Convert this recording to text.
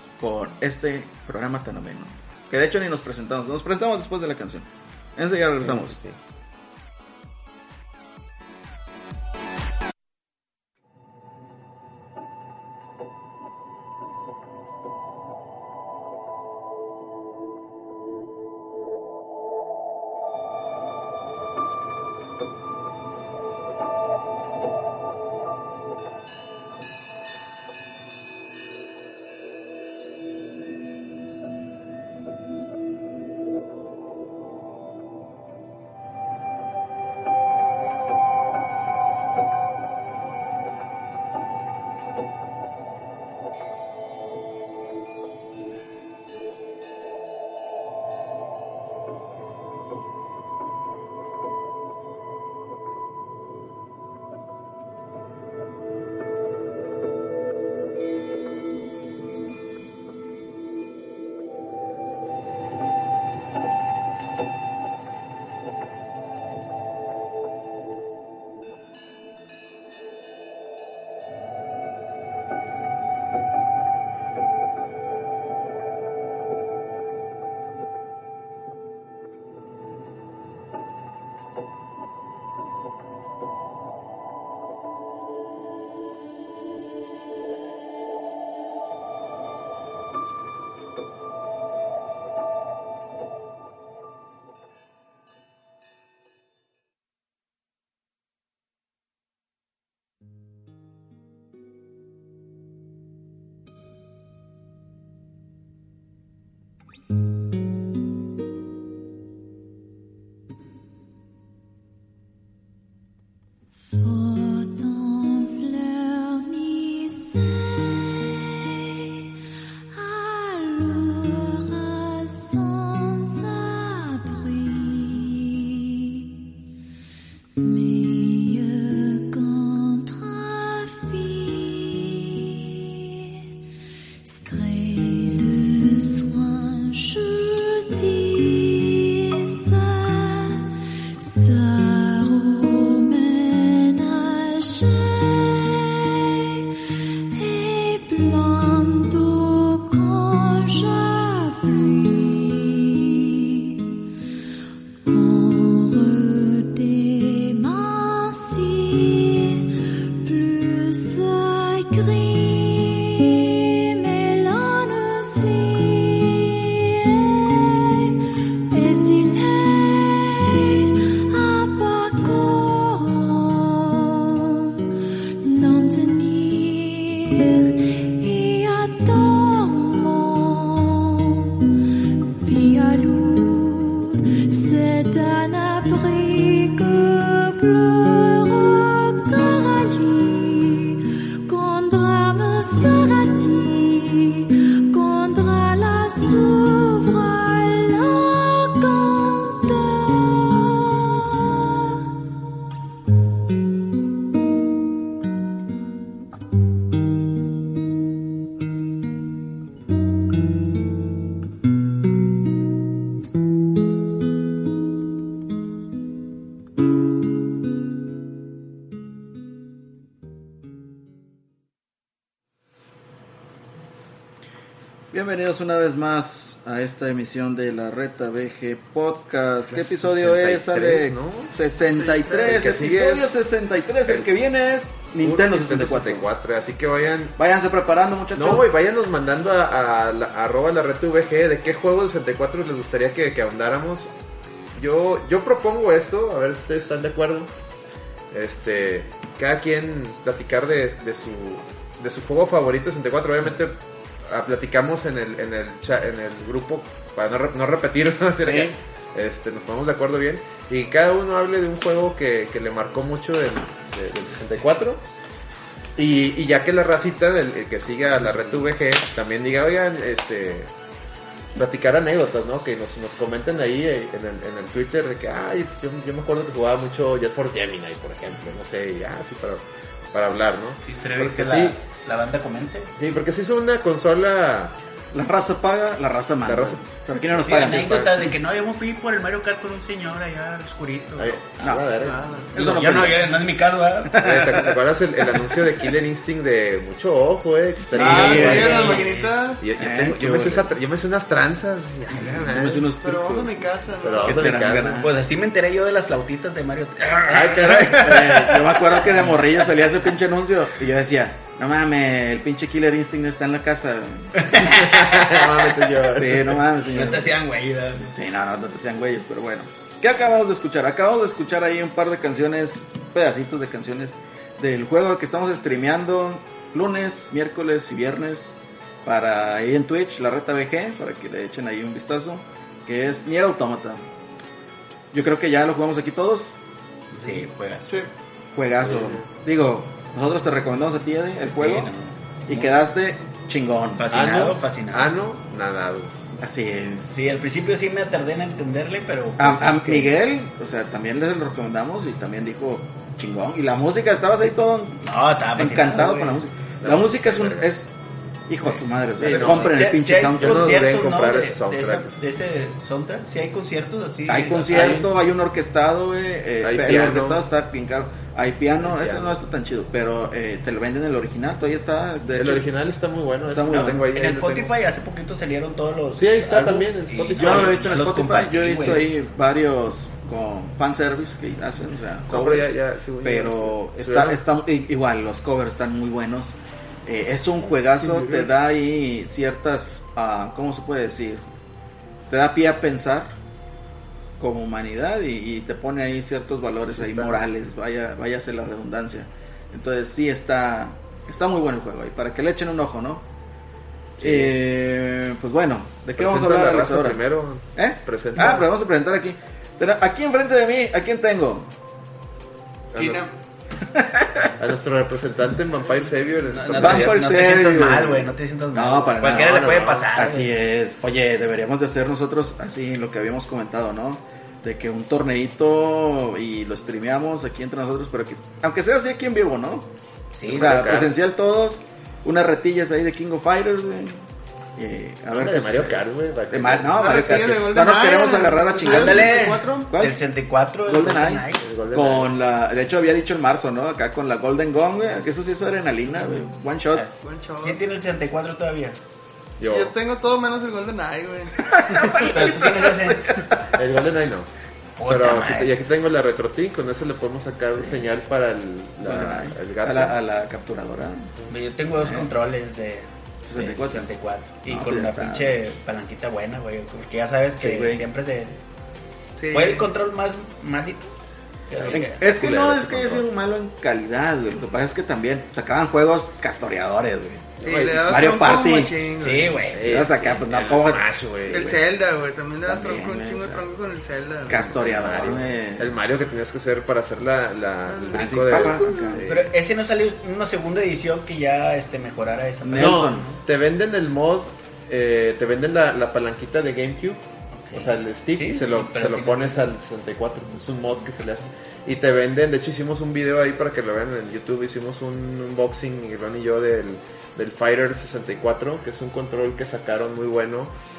con este programa tan ameno. Que de hecho ni nos presentamos, nos presentamos después de la canción. Enseguida regresamos. Sí, sí. Faut en fleurnisser à l'heure sans abri, meilleur qu'un trafic. Strele soin justiça sa ménage et blando quand j'afflue pour des plus gris mélanocie et s'il est à Paco l'entenir et attendons Via Lou, c'est un abri que pleure Coralie. Qu'on drame sera dit, contre la s'ouvre la cantante. bienvenidos una vez más a esta emisión de la Reta BG Podcast. ¿Qué Es episodio 63, es, Alex? ¿no? 63, El que sigue episodio es- 63. El, el- que viene es Nintendo 64. 64, Así que vayan Váyanse preparando, muchachos. No, güey, váyanos mandando a, a, la- a arroba la red VG de qué juego de 64 les gustaría que, que ahondáramos. Yo, yo propongo esto, a ver si ustedes están de acuerdo. Este, cada quien platicar de, de su de su juego favorito de 64. Obviamente ah, platicamos en el, en el, cha- en el grupo para no, re- no repetir, ¿no? Así de que, este, nos ponemos de acuerdo bien. Y cada uno hable de un juego que, que le marcó mucho del, de- del 64. Y, y ya que la racita del el que siga a la red VG también diga, oigan, este platicar anécdotas, ¿no? Que nos, nos comenten ahí eh, en el, en el Twitter de que, ay, pues yo, yo me acuerdo que jugaba mucho Jet for Gemini, por ejemplo, no sé, y así para, para hablar, ¿no? Sí, estaría bien Porque que la, sí. la banda comente. Sí, porque si es una consola, La raza paga, la raza manda. La raza- Pero aquí no nos Sí, pagan. pues. anécdotas de que no, yo me fui por el Mario Kart con un señor allá oscurito. ay, No. a ver, eh. Ah, Eso no, no yo no, cuenta. yo- no es mi caso, ¿verdad? Eh, ¿Te te acuerdas el, el anuncio de Killer Instinct de mucho ojo, eh? Que estaría- Ah, sí, pues, eh, era la eh, maquinita. Yo, yo Eh, tengo- qué yo me sé bueno. esa tra- yo me sé unas tranzas. y, ay, la madre. Me hice unos Pero vamos a trucos. mi casa, Pero ¿no? vamos a ¿Qué mi te harán casa. ganar? Pues así me enteré yo de las flautitas de Mario Ay, caray. Eh, yo me acuerdo que de morrillo salía ese pinche anuncio y yo decía, no mames, el pinche Killer Instinct no está en la casa. No mames, señor. Sí, no mames, No señor. te hacían güey, ¿verdad? Sí, no, no, no te sean güeyes, pero bueno. ¿Qué acabamos de escuchar? Acabamos de escuchar ahí un par de canciones, pedacitos de canciones del juego que estamos streameando lunes, miércoles y viernes para ahí en Twitch, la reta BG, para que le echen ahí un vistazo, que es Nier Automata. Yo creo que ya lo jugamos aquí todos. Sí, juegas. Sí. Juegazo. Digo, nosotros te recomendamos a ti Eddie, el juego Sí, y quedaste chingón. Fascinado, Ah, no. fascinado. Ah, no, nadado. Así es. Sí, al principio sí me tardé en entenderle, pero. pues, A, a Ok. Miguel, o sea, también les lo recomendamos y también dijo chingón. Y la música, estabas ahí todo No, estaba fascinado, encantado güey. con la música. La La, música música es es un. verga. Es, hijo de su madre, o sea, Sí, no, compren sí, el sí, pinche sí hay soundtrack. Yo no dudé en conciertos, comprar De- ese de soundtrack. esa- De, ese soundtrack, sí hay conciertos así. Hay concierto, hay un orquestado, güey, eh, Hay pero piano. el orquestado está bien caro. Hay piano, Hay ese piano. no está tan chido, pero eh, te lo venden el original, todavía está. De El hecho, original está muy bueno. Está ese muy lo bueno. tengo ahí, En ahí el lo tengo. Spotify hace poquito salieron todos los. Sí, ahí está álbumes también, en y Spotify. Yo no lo he visto en los Spotify, compartí, yo he visto güey. ahí varios con fanservice que hacen, o sea, No, pero covers. ya, ya, sí, güey, Pero ya, está, sí, está- i- igual, los covers están muy buenos. Eh, es un juegazo, te da ahí ciertas, ah, ¿cómo se puede decir? Te da pie a pensar como humanidad y, y te pone ahí ciertos valores ahí Está. morales, vaya, vaya a ser la redundancia. Entonces sí está, está muy bueno el juego y para que le echen un ojo, ¿no? Sí. Eh, pues bueno, ¿de qué vamos a Presenta hablar la Alex, raza ahora? primero. ¿Eh? Presenta. Ah, pero vamos a presentar aquí. Pero aquí enfrente de mí, ¿a quién tengo? A Quina. nos- A nuestro representante en Vampire Savior. en No, esta no, Van te- playa. por no te sientas serio. mal, güey, no te sientas mal. No, para Cualquiera nada, le puede no, no. pasar. Así güey. es. Oye, deberíamos de hacer nosotros así lo que habíamos comentado, ¿no? De que un torneito y lo streameamos aquí entre nosotros, pero que aunque sea así aquí en vivo, ¿no? Sí, o sea, Mario Kart. presencial todos, unas retillas ahí de King of Fighters, güey. Y, a ver, pues, Hombre, qué de Mario sucede. Kart, güey. para que- De Mar- no, Ah, Mario Kart. retillas de No nos GoldenEye, queremos de- agarrar a de- chingadas. de- Ándale. 64. ¿Cuál? El 64. el GoldenEye. El Golden Eye. Con la, de hecho había dicho en marzo, ¿no? Acá con la Golden Gun, güey, que eso sí es adrenalina, güey. One shot. Eh, Buen ¿Quién chaval. tiene el 64 todavía? Yo. Yo tengo todo menos el Golden Eye, güey. Pero tú tienes ese. El Golden Eye no. Puta Pero aquí, madre. te- y aquí tengo la Retro T, con eso le podemos sacar señal para el, la, GoldenEye. el a, la, a gato. la capturadora. Yo tengo dos controles de. de 64. 64. Y No, con pues ya una está. pinche palanquita buena, güey. Porque ya sabes que Sí, güey. siempre se. Sí. Fue el control más malito. Pero En- que- es que culero no, ese es que yo soy control. un malo en calidad, güey. Lo que pasa es que también sacaban juegos castoreadores, güey. Sí, le dabas Mario tronco Party. machín, güey. Sí, güey. Ibas acá, pues no, ¿cómo? Smash, güey. El Zelda, güey. También le das También, tronco, un güey, chingo de o sea. tronco con el Zelda. güey. Castoreador, Mario. güey. El Mario que tenías que hacer para hacer la, la, el Ah, brinco sí, de. papá, acá. Sí. Pero ese no salió en una segunda edición que ya este, mejorara esa. No. No, Nelson. te venden el mod, eh, te venden la, la palanquita de GameCube, Ok. o sea, el stick, Sí, y se lo, pero se lo tiene- pones al 64. Es un mod que se le hace. Y te venden, de hecho, hicimos un video ahí para que lo vean en YouTube. Hicimos un unboxing, Iván y yo, del, del Fighter 64, que es un control que sacaron muy bueno.